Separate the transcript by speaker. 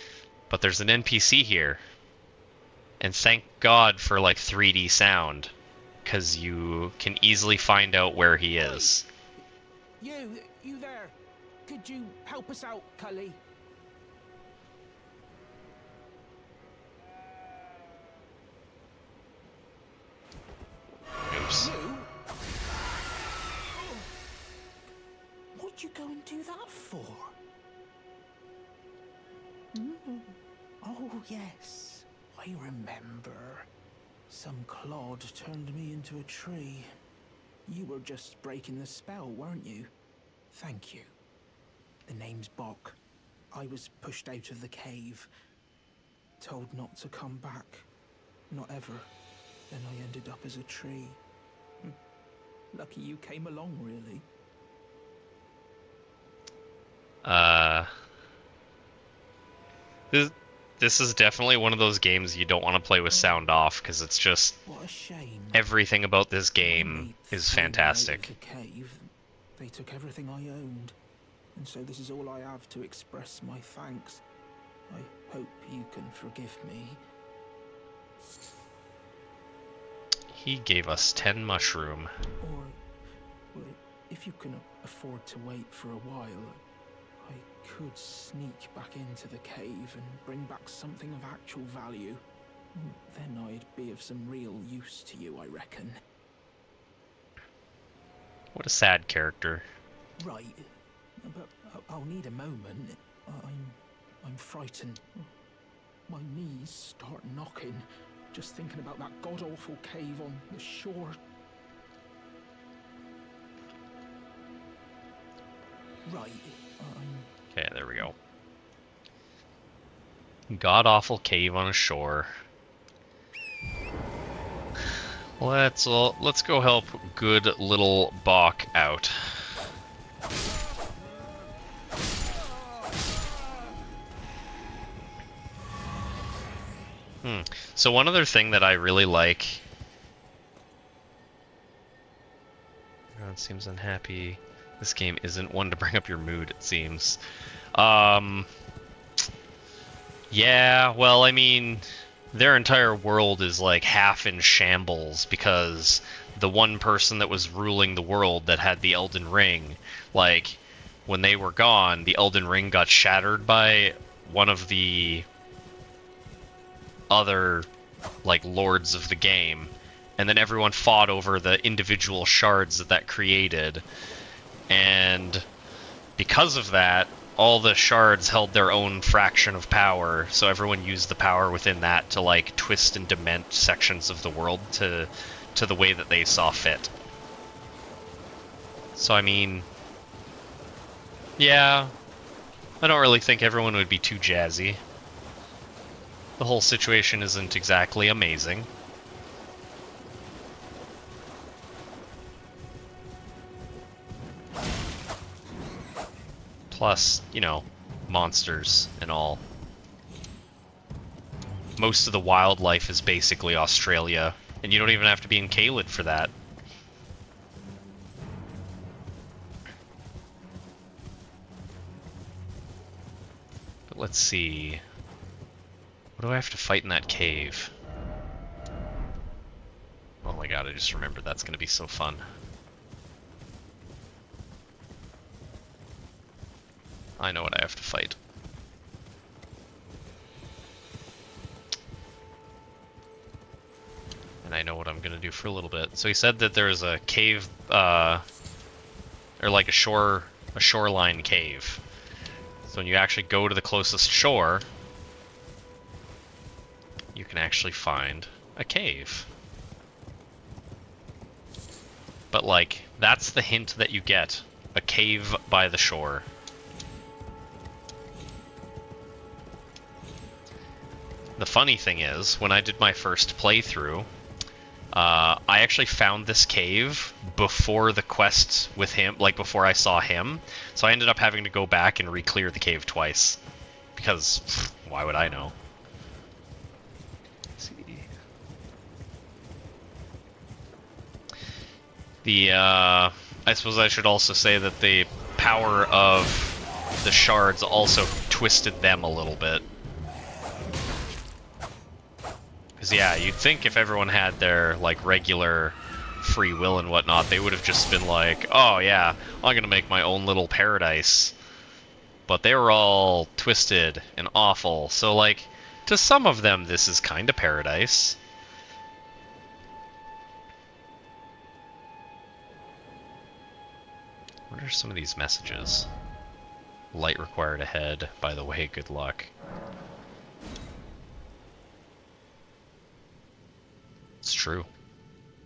Speaker 1: But there's an NPC here, and thank God for like 3D sound, because you can easily find out where he is.
Speaker 2: You, you there? Could you help us out, Cully? For? Mm. Oh, yes. I remember. Some clod turned me into a tree. You were just breaking the spell, weren't you? Thank you. The name's Boc. I was pushed out of the cave. Told not to come back. Not ever. Then I ended up as a tree. Hmm. Lucky you came along, really.
Speaker 1: Uh, this, this is definitely one of those games you don't want to play with sound off because it's just
Speaker 2: What a shame.
Speaker 1: everything about this game is
Speaker 2: threw me out of
Speaker 1: fantastic.
Speaker 2: they took everything I owned, and so this is all I have to express my thanks. I hope you can forgive me.
Speaker 1: He gave us 10 mushroom.
Speaker 2: Or, well, if you can afford to wait for a while, I could sneak back into the cave and bring back something of actual value. Then I'd be of some real use to you, I reckon.
Speaker 1: What a sad character.
Speaker 2: Right, but I'll need a moment. I'm, I'm frightened. My knees start knocking just thinking about that god-awful cave on the shore. Right,
Speaker 1: Okay, there we go. God awful cave on a shore. Let's uh, let's go help good little Boc out. Hmm. So one other thing that I really like. God seems unhappy. This game isn't one to bring up your mood, it seems. Um. Yeah, well, I mean, their entire world is like half in shambles because the one person that was ruling the world that had the Elden Ring, like, when they were gone, the Elden Ring got shattered by one of the other, like, lords of the game, and then everyone fought over the individual shards that that created and because of that, all the shards held their own fraction of power, so everyone used the power within that to like twist and dement sections of the world to to the way that they saw fit. So I mean, yeah, I don't really think everyone would be too jazzy. The whole situation isn't exactly amazing. Plus, you know, monsters and all. Most of the wildlife is basically Australia, and you don't even have to be in Caelid for that. But let's see. What do I have to fight in that cave? Oh my god, I just remembered that's gonna be so fun. I know what I have to fight. And I know what I'm gonna do for a little bit. So he said that there's a cave, uh, or like a shore, a shoreline cave. So when you actually go to the closest shore, you can actually find a cave. But like, that's the hint that you get. A cave by the shore. Funny thing is, when I did my first playthrough, uh, I actually found this cave before the quest with him, like before I saw him. So I ended up having to go back and re-clear the cave twice. Because, pfft, why would I know? The uh, I suppose I should also say that the power of the shards also twisted them a little bit. Because yeah, you'd think if everyone had their like regular free will and whatnot, they would have just been like, oh yeah, I'm gonna make my own little paradise. But they were all twisted and awful, so like, to some of them this is kinda paradise. What are some of these messages? Light required ahead, by the way, good luck. It's true.